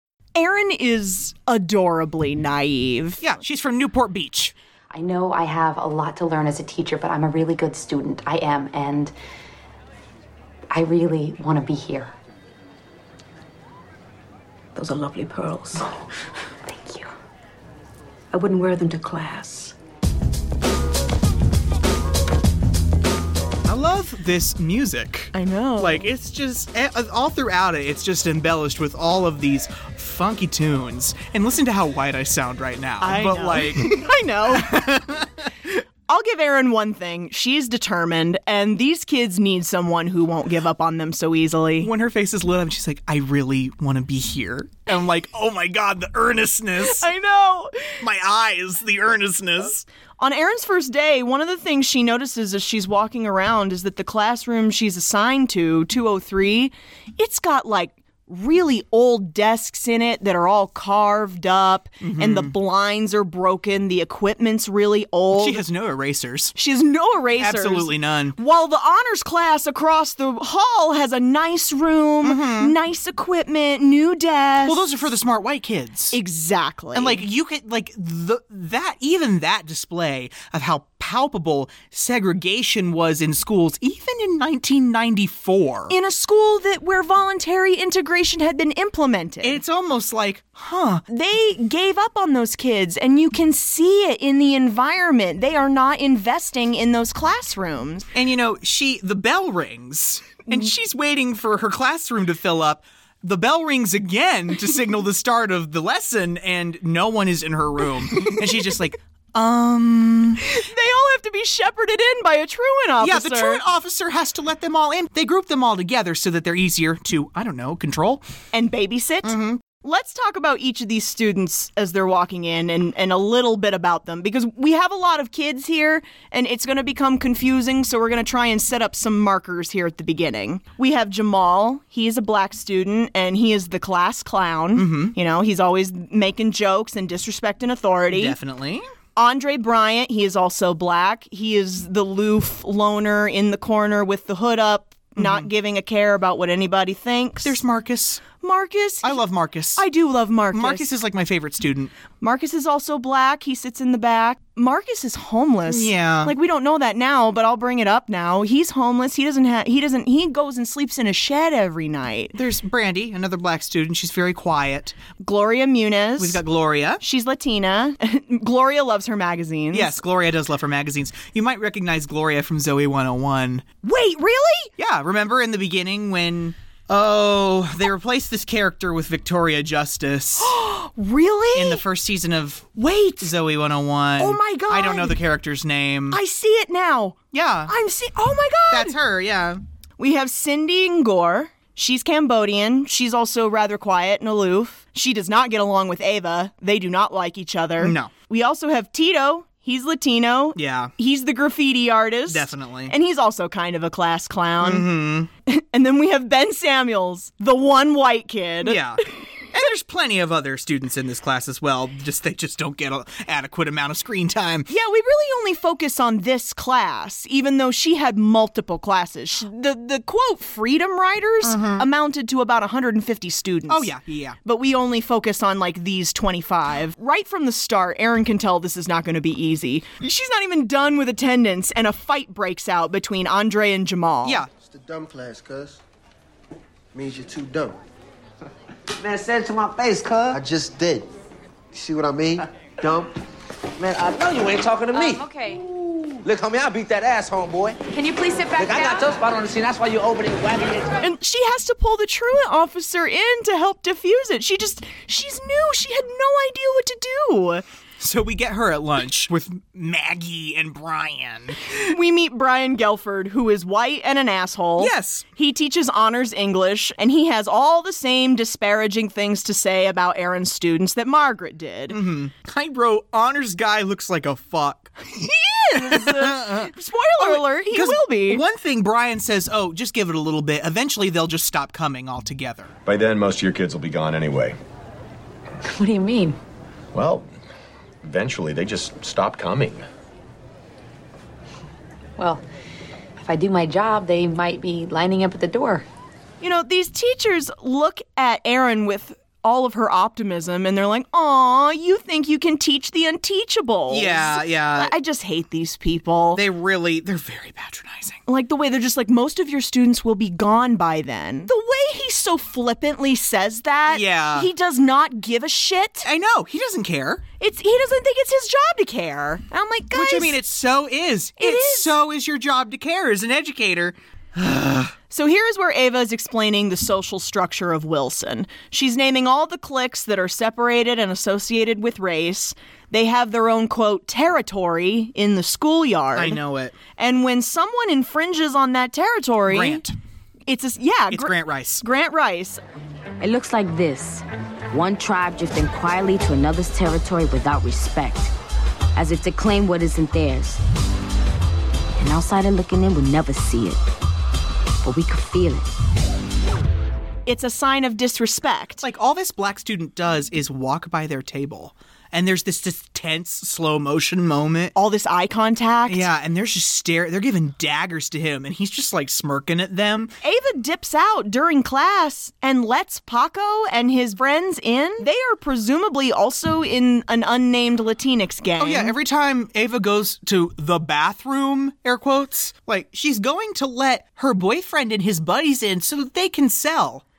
Aaron is adorably naive. Yeah, she's from Newport Beach. I know I have a lot to learn as a teacher, but I'm a really good student. I am, and I really want to be here. Those are lovely pearls. Thank you. I wouldn't wear them to class. I love this music. I know. Like it's just eh, all throughout it. It's just embellished with all of these funky tunes. And listen to how white I sound right now. I but know. like, I know. I'll give Aaron one thing. She's determined, and these kids need someone who won't give up on them so easily. when her face is lit up, she's like, "I really want to be here." And I'm like, "Oh my god, the earnestness! I know. my eyes, the earnestness." On Erin's first day, one of the things she notices as she's walking around is that the classroom she's assigned to, 203, it's got like really old desks in it that are all carved up and Mm-hmm. the blinds are broken, the equipment's really old. She has no erasers. She has no erasers. Absolutely none. While the honors class across the hall has a nice room, nice equipment, new desk. Mm-hmm. Well, those are for the smart white kids. exactly. And like you could like the that even that display of how palpable segregation was in schools even in 1994. in a school that where voluntary integration had been implemented. it's almost like, huh, they gave up on those kids and you can see it in the environment. They are not investing in those classrooms. and you know, she the bell rings and she's waiting for her classroom to fill up. The bell rings again to signal the start of the lesson and no one is in her room. and she's just like, um, They all have to be shepherded in by a truant officer. yeah, the truant officer has to let them all in. They group them all together so that they're easier to, I don't know, control. and babysit. Let's talk about each of these students as they're walking in and, and a little bit about them because we have a lot of kids here and it's going to become confusing. So, we're going to try and set up some markers here at the beginning. We have Jamal. He is a black student and he is the class clown. You know, he's always making jokes and disrespecting authority. Definitely. Andre Bryant, he is also black. He is the loof loner in the corner with the hood up, not giving a care about what anybody thinks. There's Marcus. Marcus. I love Marcus. I do love Marcus. Marcus is like my favorite student. Marcus is also black. He sits in the back. Marcus is homeless. Yeah. Like we don't know that now, but I'll bring it up now. He's homeless. He doesn't have he doesn't he goes and sleeps in a shed every night. There's Brandy, another black student. She's very quiet. Gloria Muniz. We've got Gloria. She's Latina. Gloria loves her magazines. Yes, Gloria does love her magazines. You might recognize Gloria from Zoe 101. Wait, really? Yeah, remember in the beginning when oh, they replaced this character with Victoria Justice Really? in the first season of Wait. Zoe 101. Oh my I don't know God. the character's name. I see it now. yeah. I'm see Oh my god. that's her, yeah. We have Cindy Ngor. She's Cambodian. She's also rather quiet and aloof. She does not get along with Ava. They do not like each other. No. We also have Tito. He's Latino. Yeah. He's the graffiti artist. Definitely. And he's also kind of a class clown. Mm-hmm. and then we have Ben Samuels, the one white kid. Yeah. And there's plenty of other students in this class as well. Just they just don't get an adequate amount of screen time. Yeah, we really only focus on this class, even though she had multiple classes. She- The the quote freedom riders amounted to about 150 students. Uh-huh. Oh yeah, yeah. But we only focus on like these 25. Right from the start, Erin can tell this is not going to be easy. She's not even done with attendance, and a fight breaks out between Andre and Jamal. Yeah. It's the dumb class, cuz. Means you're too dumb. Man, say it to my face, cuz. I just did. You see what I mean? dumb. Man, I know you ain't talking to me. Um, okay. Look, homie, I beat that ass, homeboy. Can you please sit back Look, I down? got your spot on the scene. That's why you open it, wagging it. And she has to pull the truant officer in to help defuse it. She just, she's new. She had no idea what to So we get her at lunch with Maggie and Brian. do. We meet Brian Gelford, who is white and an asshole. Yes. He teaches honors English, and he has all the same disparaging things to say about Aaron's students that Margaret did. Mm-hmm. I wrote honors guy looks like a fuck. Spoiler alert, he Oh, 'Cause will be. One thing Brian says, oh, just give it a little bit. Eventually they'll just stop coming altogether. By then, most of your kids will be gone anyway. What do you mean? Well, eventually they just stop coming. Well, if I do my job, they might be lining up at the door. You know, these teachers look at Erin with all of her optimism and they're like, aw, you think you can teach the unteachable. Yeah, yeah. I just hate these people. They really, they're very patronizing. like the way they're just like, most of your students will be gone by then. The way he so flippantly says that. Yeah. He does not give a shit. I know, he doesn't care. It's he doesn't think it's his job to care. And I'm like, guys. Which I mean, it so is. It, is. so is your job to care as an educator. So here is where Ava is explaining the social structure of Wilson. She's naming all the cliques that are separated and associated with race. They have their own, quote, territory in the schoolyard. I know it. And when someone infringes on that territory, Grant. it's a, s- yeah, It's Gr- Grant Rice. Grant Rice. It looks like this one tribe drifting quietly to another's territory without respect, as if to claim what isn't theirs. An outsider looking in would never see it, but we could feel it. It's a sign of disrespect. Like, all this black student does is walk by their table. And there's this, this tense, slow motion moment. all this eye contact. Yeah, and they're just staring. They're giving daggers to him, and he's just like smirking at them. Ava dips out during class and lets Paco and his friends in. They are presumably also in an unnamed Latinx gang. Oh yeah, every time Ava goes to the bathroom, air quotes, like she's going to let her boyfriend and his buddies in so that they can sell